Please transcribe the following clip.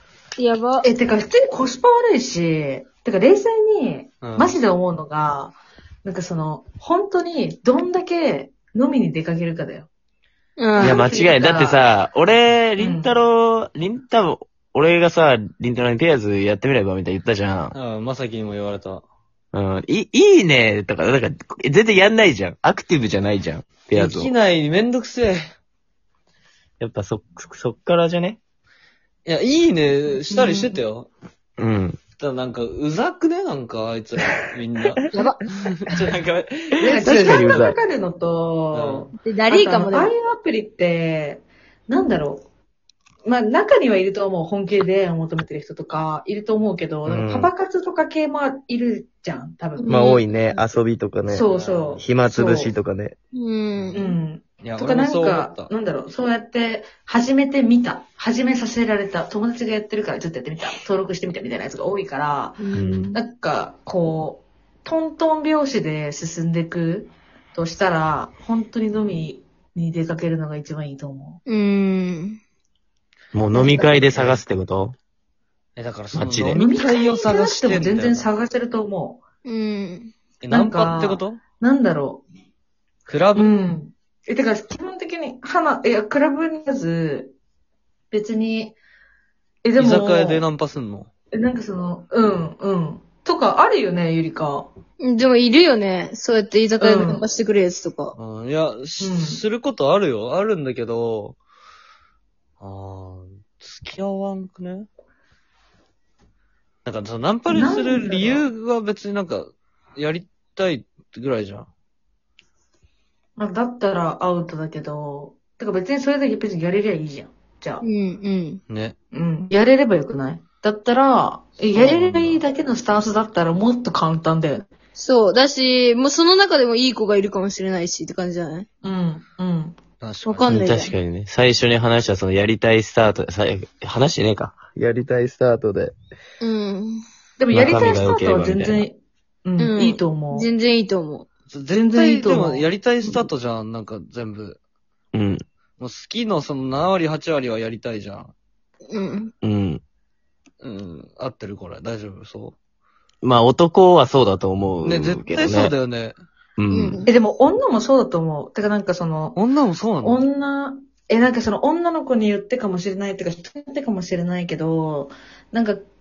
やば。え、てか普通にコスパ悪いし、てか冷静に、うんマジで思うのが、なんかその、本当にどんだけ飲みに出かけるかだよ。うん。いや、ま間違いない。だってさ、俺、りんたろー、りんたろ、俺がさ、りんたろーにペアーズやってみればみたいに言ったじゃん。うん、まさきにも言われた。うん。い、いいねとか、だから、全然やんないじゃん。アクティブじゃないじゃん。ペアーでズをき。ない、めんどくせえ。やっぱそ、そそっからじゃねいや、いいね、したりしてたよ。うん。ただなんか、うざくねなんか、あいつら、みんな。やば。 ちょ、なんか、なんか時間がかかるのと、ダリーかあもとであのああもい。うアプリって、なんだろう。まあ中にはいると思う。本気で出会いを求めてる人とか、いると思うけど、うんなんかパパ活とか系もいるじゃん、多分。まあ多いね。遊びとかね。そうそう。暇つぶしとかね。うんう。ん。いや、と俺もかなんそう思っかた、。なんだろう、そうやって、始めてみた。始めさせられた。友達がやってるからちょっとやってみた。登録してみたみたいなやつが多いから、うんなんか、こう、トントン拍子で進んでいくとしたら、本当に飲みに出かけるのが一番いいと思うん。もう飲み会で探すってことえ、だからその街でう。飲み会を探してんだ飲よみ会じゃなくても全然探せると思うん。えナンパってことう。なんだろクラう。ブ、うん。え、てか、基本的に、花、いや、クラブにまず、別に、え、で居も、酒屋でナンパすんのえなんかその、うん、うん。とかあるよね、ゆりか。でもいるよね。そうやって居酒屋で貸してくるやつとか。うん、いや、しうんすることあるよ。あるんだけど、あー付き合わんくねなんか、そのナンパにする理由は別になんか、やりたいぐらいじゃん。まあ、だったらアウトだけど、てか別にそれだけ別にやれりゃいいじゃん。じゃあう。ん、ね。うん。やれればよくないだったら、えやれればいいだけのスタンスだったらもっと簡単だよね。うん。そう。だし、もうその中でもいい子がいるかもしれないしって感じじゃないうん、うん。確わかんないじゃん。確かにね。最初に話したそのやりたいスタート、さ話してねえか。やりたいスタートで。うん。でもやりたいスタートは全中身が良然、うん、うんいいと思う。全然いいと思全全然然いいとで思うもやりたいスタートじゃん、なんか全部。うん。もう好きのその7割8割はやりたいじゃん。う。うん。うん。うん、合ってるこれ。大丈夫そまあ男はそうだと思う。うけね、どね。絶対そうだよね。う。うんん。え、でも女もそうだと思う。てかなんかその、女もそうなの女、え、なんかその女の子に言ってかもしれないっていうか、人に言ってかもしれないけど、なんか、